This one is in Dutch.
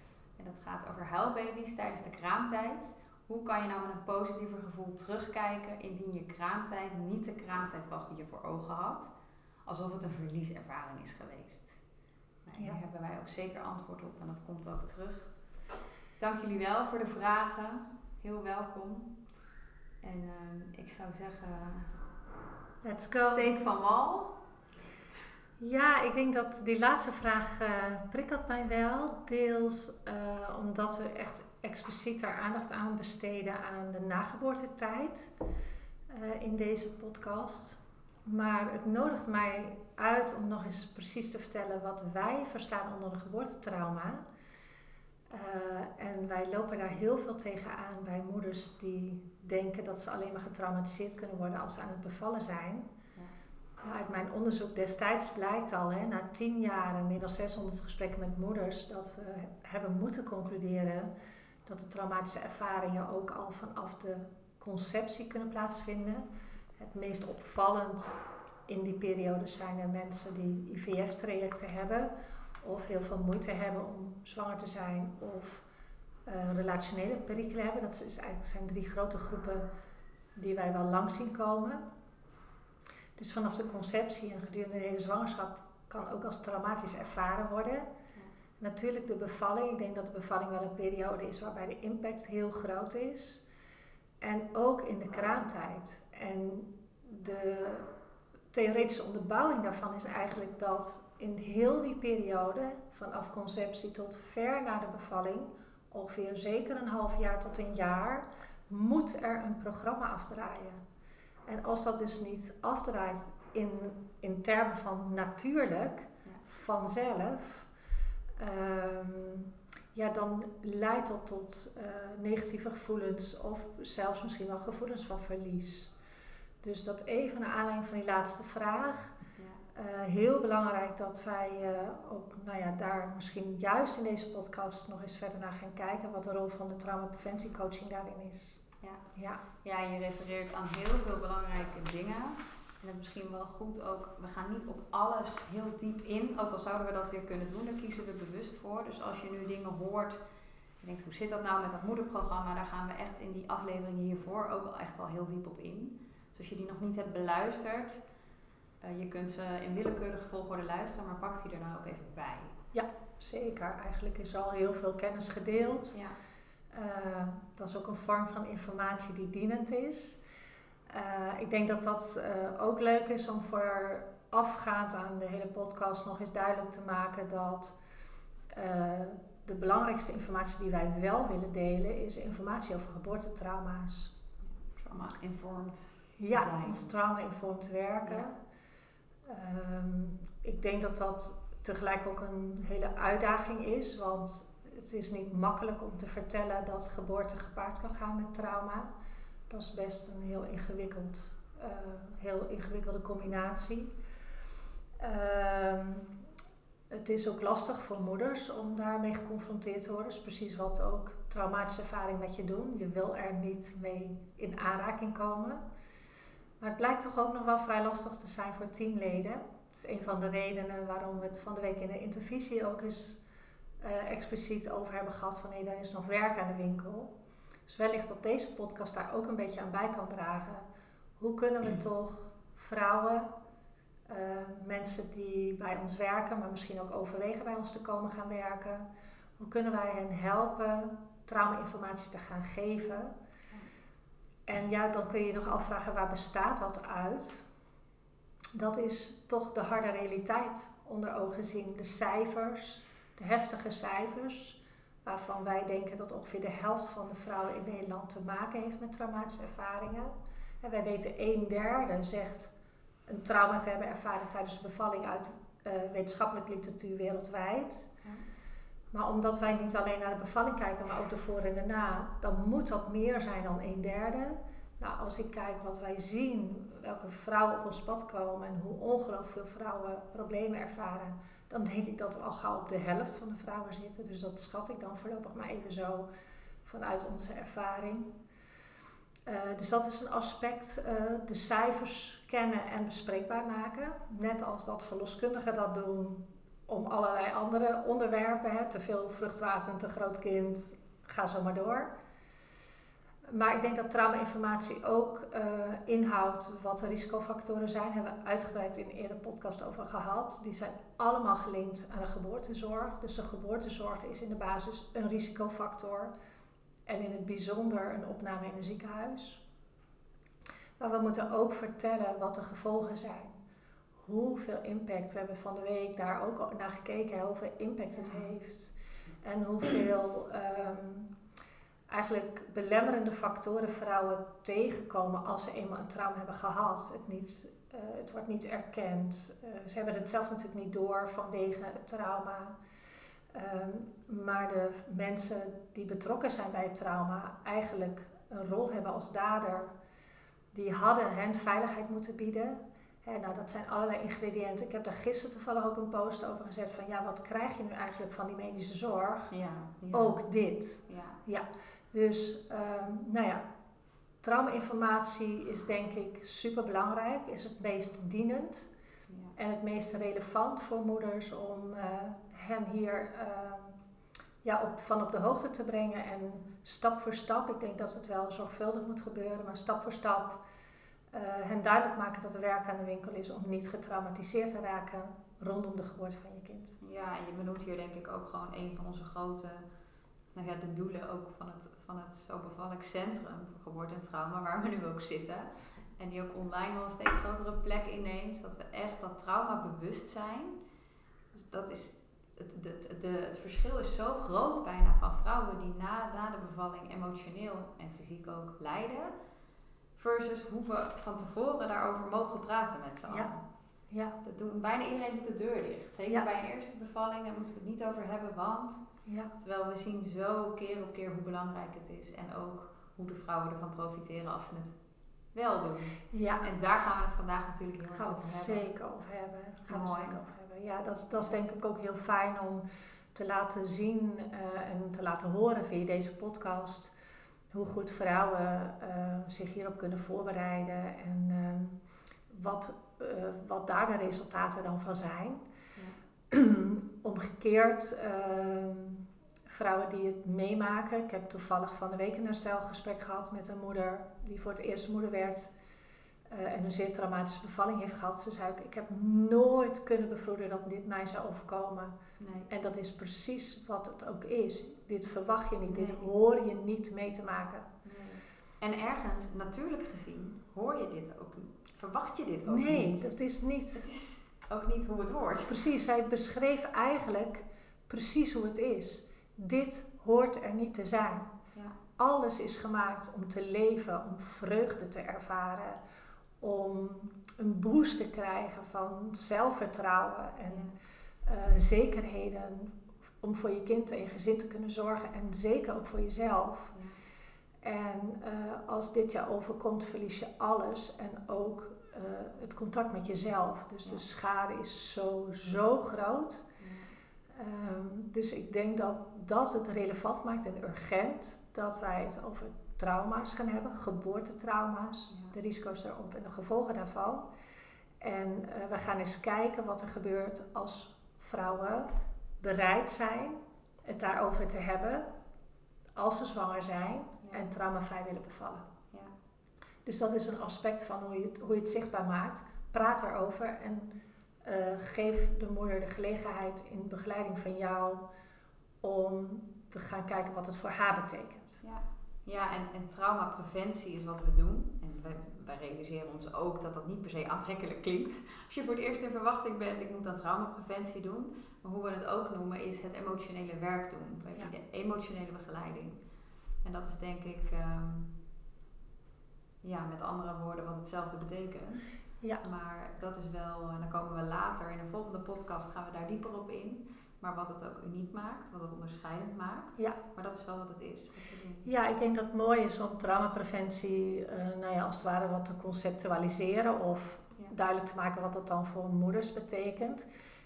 En dat gaat over huilbaby's tijdens de kraamtijd. Hoe kan je nou met een positiever gevoel terugkijken indien je kraamtijd niet de kraamtijd was die je voor ogen had? Alsof het een verlieservaring is geweest. Nou, hier hebben wij ook zeker antwoord op en dat komt ook terug. Dank jullie wel voor de vragen. Heel welkom. En uh, ik zou zeggen, Let's go. steek van wal. Ja, ik denk dat die laatste vraag uh, prikkelt mij wel. Deels uh, omdat we echt expliciet daar aandacht aan besteden aan de nageboortetijd uh, in deze podcast. Maar het nodigt mij uit om nog eens precies te vertellen wat wij verstaan onder een geboortetrauma. en wij lopen daar heel veel tegen aan bij moeders die denken dat ze alleen maar getraumatiseerd kunnen worden als ze aan het bevallen zijn uit mijn onderzoek destijds blijkt al, hè, na tien jaar en meer dan 600 gesprekken met moeders, dat we hebben moeten concluderen dat de traumatische ervaringen ook al vanaf de conceptie kunnen plaatsvinden. Het meest opvallend in die periode zijn er mensen die IVF-trajecten hebben of heel veel moeite hebben om zwanger te zijn of uh, relationele perikelen hebben. Dat is eigenlijk, zijn drie grote groepen die wij wel lang zien komen. Dus vanaf de conceptie en gedurende de hele zwangerschap kan ook als traumatisch ervaren worden. Ja. Natuurlijk de bevalling. Ik denk dat de bevalling wel een periode is waarbij de impact heel groot is. En ook in de kraamtijd. En de theoretische onderbouwing daarvan is eigenlijk dat in heel die periode, vanaf conceptie tot ver na de bevalling, ongeveer zeker een half jaar tot een jaar, moet er een programma afdraaien. En als dat dus niet afdraait in, in termen van natuurlijk, ja. vanzelf, um, ja, dan leidt dat tot uh, negatieve gevoelens of zelfs misschien wel gevoelens van verlies. Dus dat even naar aanleiding van die laatste vraag. Ja. Uh, heel belangrijk dat wij uh, ook nou ja, daar misschien juist in deze podcast nog eens verder naar gaan kijken wat de rol van de traumapreventiecoaching daarin is. Ja. Ja. ja, je refereert aan heel veel belangrijke dingen. En het is misschien wel goed ook, we gaan niet op alles heel diep in, ook al zouden we dat weer kunnen doen, daar kiezen we bewust voor. Dus als je nu dingen hoort, je denkt hoe zit dat nou met dat moederprogramma, daar gaan we echt in die afleveringen hiervoor ook al echt al heel diep op in. Dus als je die nog niet hebt beluisterd, uh, je kunt ze in willekeurige volgorde luisteren, maar pak die er dan ook even bij. Ja, zeker. Eigenlijk is al heel veel kennis gedeeld. Ja. Uh, dat is ook een vorm van informatie die dienend is. Uh, ik denk dat dat uh, ook leuk is om voorafgaand aan de hele podcast nog eens duidelijk te maken dat de belangrijkste informatie die wij wel willen delen is informatie over geboortetrauma's. Trauma-informed Ja, ons trauma-informed werken. Ja. Um, ik denk dat dat tegelijk ook een hele uitdaging is, want het is niet makkelijk om te vertellen dat geboorte gepaard kan gaan met trauma. Dat is best een heel, ingewikkeld, uh, heel ingewikkelde combinatie. Uh, het is ook lastig voor moeders om daarmee geconfronteerd te worden. Dat is precies wat ook traumatische ervaring met je doen. Je wil er niet mee in aanraking komen. Maar het blijkt toch ook nog wel vrij lastig te zijn voor teamleden. Dat is een van de redenen waarom we het van de week in de intervisie ook eens uh, expliciet over hebben gehad van nee, daar is nog werk aan de winkel. Dus wellicht dat deze podcast daar ook een beetje aan bij kan dragen. Hoe kunnen we toch vrouwen, uh, mensen die bij ons werken, maar misschien ook overwegen bij ons te komen gaan werken, hoe kunnen wij hen helpen trauma-informatie te gaan geven? En ja, dan kun je je nog afvragen waar bestaat dat uit? Dat is toch de harde realiteit onder ogen zien. De cijfers, de heftige cijfers, waarvan wij denken dat ongeveer de helft van de vrouwen in Nederland te maken heeft met traumatische ervaringen. En wij weten een derde zegt een trauma te hebben ervaren tijdens de bevalling uit uh, wetenschappelijke literatuur wereldwijd. Ja. Maar omdat wij niet alleen naar de bevalling kijken, maar ook de voor en de na, dan moet dat meer zijn dan een derde. Nou, als ik kijk wat wij zien, welke vrouwen op ons pad komen en hoe ongelooflijk veel vrouwen problemen ervaren, dan denk ik dat we al gauw op de helft van de vrouwen zitten. Dus dat schat ik dan voorlopig maar even zo vanuit onze ervaring. Uh, dus dat is een aspect, uh, de cijfers kennen en bespreekbaar maken. Net als dat verloskundigen dat doen om allerlei andere onderwerpen. Te veel vruchtwater, te groot kind, ga zo maar door. Maar ik denk dat trauma-informatie ook uh, inhoudt wat de risicofactoren zijn. Hebben we uitgebreid in een eerdere podcast over gehad. Die zijn allemaal gelinkt aan de geboortezorg. Dus de geboortezorg is in de basis een risicofactor. En in het bijzonder een opname in een ziekenhuis. Maar we moeten ook vertellen wat de gevolgen zijn. Hoeveel impact, we hebben van de week daar ook naar gekeken, hoeveel impact het heeft. En hoeveel um, eigenlijk belemmerende factoren vrouwen tegenkomen als ze eenmaal een trauma hebben gehad. Het, niet, uh, het wordt niet erkend. Uh, ze hebben het zelf natuurlijk niet door vanwege het trauma. Um, maar de mensen die betrokken zijn bij het trauma eigenlijk een rol hebben als dader, die hadden hen veiligheid moeten bieden. Nou, dat zijn allerlei ingrediënten. Ik heb daar gisteren toevallig ook een post over gezet van ja, wat krijg je nu eigenlijk van die medische zorg? Ja, ja. Ook dit. Ja. ja. Dus, um, nou ja, trauma-informatie is denk ik super belangrijk, is het meest dienend ja. en het meest relevant voor moeders om uh, hen hier uh, ja, op, van op de hoogte te brengen en stap voor stap, ik denk dat het wel zorgvuldig moet gebeuren, maar stap voor stap uh, hen duidelijk maken dat er werk aan de winkel is om niet getraumatiseerd te raken rondom de geboorte van je kind. Ja, en je benoemt hier denk ik ook gewoon een van onze grote nou ja, de doelen ook van het, van het Zo Bevallig Centrum voor Geboorte en Trauma, waar we nu ook zitten. En die ook online wel een steeds grotere plek inneemt. Dat we echt dat trauma bewust zijn. Dus dat is, het, de, de, het verschil is zo groot bijna van vrouwen die na, na de bevalling emotioneel en fysiek ook lijden. Versus hoe we van tevoren daarover mogen praten met z'n allen. Ja. Ja. Dat doen, bijna iedereen doet de deur dicht. Zeker bij een eerste bevalling, daar moeten we het niet over hebben, want ja. Terwijl we zien zo keer op keer hoe belangrijk het is. En ook hoe de vrouwen ervan profiteren als ze het wel doen. Ja. En daar gaan we het vandaag natuurlijk heel erg over hebben. Gaan we het zeker over hebben. Gaan we zeker over hebben. Ja, dat, dat is denk ik ook heel fijn om te laten zien uh, en te laten horen via deze podcast. Hoe goed vrouwen uh, zich hierop kunnen voorbereiden. En uh, wat, wat daar de resultaten dan van zijn. Omgekeerd, uh, vrouwen die het meemaken. Ik heb toevallig van de week een herstelgesprek gehad met een moeder die voor het eerst moeder werd. Uh, en een zeer traumatische bevalling heeft gehad. Ze zei ook, ik heb nooit kunnen bevroeden dat dit mij zou overkomen. Nee. En dat is precies wat het ook is. Dit verwacht je niet, dit hoor je niet mee te maken. Nee. En ergens, natuurlijk gezien, hoor je dit ook Verwacht je dit ook niet? Nee, dat is niet ook niet hoe het hoort. Precies, hij beschreef eigenlijk precies hoe het is. Dit hoort er niet te zijn. Ja. Alles is gemaakt om te leven, om vreugde te ervaren, om een boost te krijgen van zelfvertrouwen en uh, zekerheden. Om voor je kind en je gezin te kunnen zorgen en zeker ook voor jezelf. En uh, als dit je overkomt, verlies je alles en ook uh, het contact met jezelf. Dus de schade is zo, zo groot. Um, dus ik denk dat dat het relevant maakt en urgent dat wij het over trauma's gaan hebben, geboortetrauma's, de risico's daarop en de gevolgen daarvan. En uh, we gaan eens kijken wat er gebeurt als vrouwen bereid zijn het daarover te hebben als ze zwanger zijn en traumavrij willen bevallen. Dus dat is een aspect van hoe je het, hoe je het zichtbaar maakt. Praat erover en uh, geef de moeder de gelegenheid in begeleiding van jou om te gaan kijken wat het voor haar betekent. Ja, ja en, en traumapreventie is wat we doen. En wij, wij, realiseren ons ook dat dat niet per se aantrekkelijk klinkt. Als je voor het eerst in verwachting bent, ik moet dan traumapreventie doen. Maar hoe we het ook noemen, is het emotionele werk doen. Ja. De emotionele begeleiding. En dat is denk ik. Um, ja, met andere woorden wat hetzelfde betekent. Ja. Maar dat is wel, en dan komen we later in een volgende podcast gaan we daar dieper op in. Maar wat het ook uniek maakt, wat het onderscheidend maakt. Ja. Maar dat is wel wat het is. Ja, ik denk dat het mooi is om traumapreventie, uh, nou ja, als het ware wat te conceptualiseren of duidelijk te maken wat dat dan voor moeders betekent.